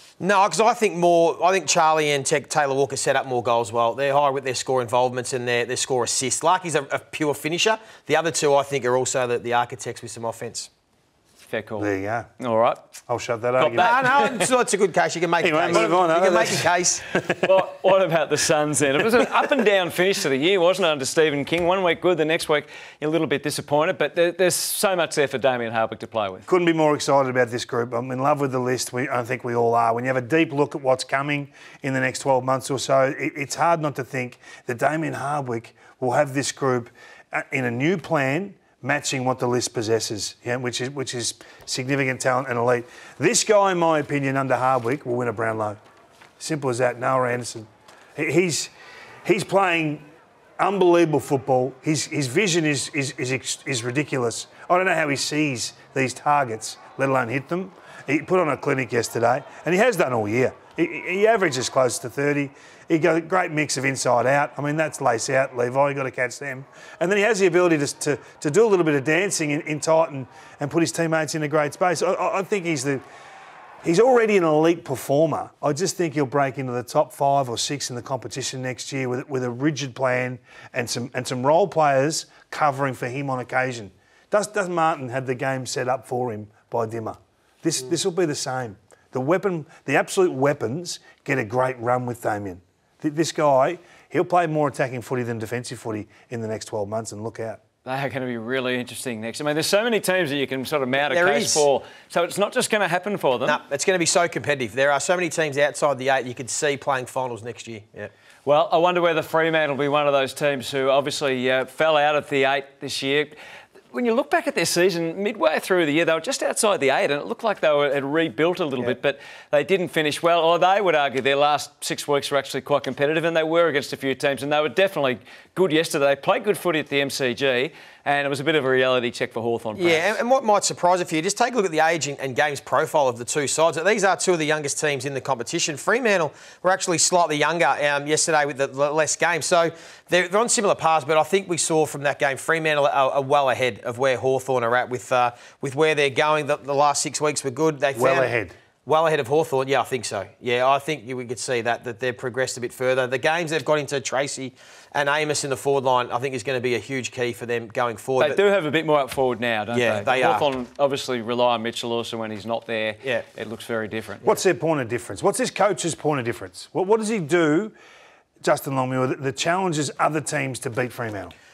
No, because I think more. I think Charlie and Taylor Walker set up more goals. Well, they're higher with their score involvements and their, their score assists. Larkey's a, a pure finisher. The other two, I think, are also the, the architects with some offence. Fair call. There you go. All right. I'll shut that up. No, no, it's, it's a good case. You can make anyway, a case. Move on, you can make a case. well, what about the Suns then? It was an up and down finish to the year, wasn't it, under Stephen King? One week good, the next week a little bit disappointed, but there, there's so much there for Damien Hardwick to play with. Couldn't be more excited about this group. I'm in love with the list. We, I think we all are. When you have a deep look at what's coming in the next 12 months or so, it, it's hard not to think that Damien Hardwick will have this group uh, in a new plan matching what the list possesses, yeah, which is which is significant talent and elite. This guy, in my opinion, under Hardwick, will win a Brownlow. Simple as that. Noah Anderson. He's he's playing unbelievable football. His his vision is is is, is ridiculous. I don't know how he sees these targets, let alone hit them. He put on a clinic yesterday, and he has done all year. He, he averages close to 30. He got a great mix of inside out. I mean, that's lace out, Levi. You've got to catch them. And then he has the ability to, to, to do a little bit of dancing in, in tight and, and put his teammates in a great space. I, I think he's the. He's already an elite performer. I just think he'll break into the top five or six in the competition next year with, with a rigid plan and some and some role players covering for him on occasion. Does, does Martin have the game set up for him by Dimma? This mm. this will be the same. The weapon, the absolute weapons, get a great run with Damien. This guy, he'll play more attacking footy than defensive footy in the next 12 months, and look out. They are going to be really interesting next. I mean, there's so many teams that you can sort of mount a there case is. for. So it's not just going to happen for them. No, it's going to be so competitive. There are so many teams outside the eight you could see playing finals next year. Yeah. Well, I wonder whether Fremantle will be one of those teams who obviously uh, fell out of the eight this year when you look back at their season, midway through the year, they were just outside the eight, and it looked like they were, had rebuilt a little yeah. bit, but they didn't finish well. Or they would argue their last six weeks were actually quite competitive, and they were against a few teams, and they were definitely good yesterday. They played good footy at the MCG, and it was a bit of a reality check for Hawthorn. Yeah, and, and, what might surprise you, just take a look at the age and, and, games profile of the two sides. These are two of the youngest teams in the competition. Fremantle were actually slightly younger um, yesterday with the less games, so they're, they're, on similar paths. But I think we saw from that game Fremantle are, are well ahead of where Hawthorn are at with uh, with where they're going. The, the, last six weeks were good. They well ahead. Well ahead of Hawthorn, yeah, I think so. Yeah, I think we could see that that they've progressed a bit further. The games they've got into Treacy and Amiss in the forward line, I think is going to be a huge key for them going forward. They but do have a bit more up forward now, don't yeah, they? Yeah, they Hawthorn are. obviously rely on Mitchell also when he's not there. Yeah, it looks very different. What's their point of difference? What's his coach's point of difference? What, what does he do, Justin Longmuir, that challenges other teams to beat Fremantle?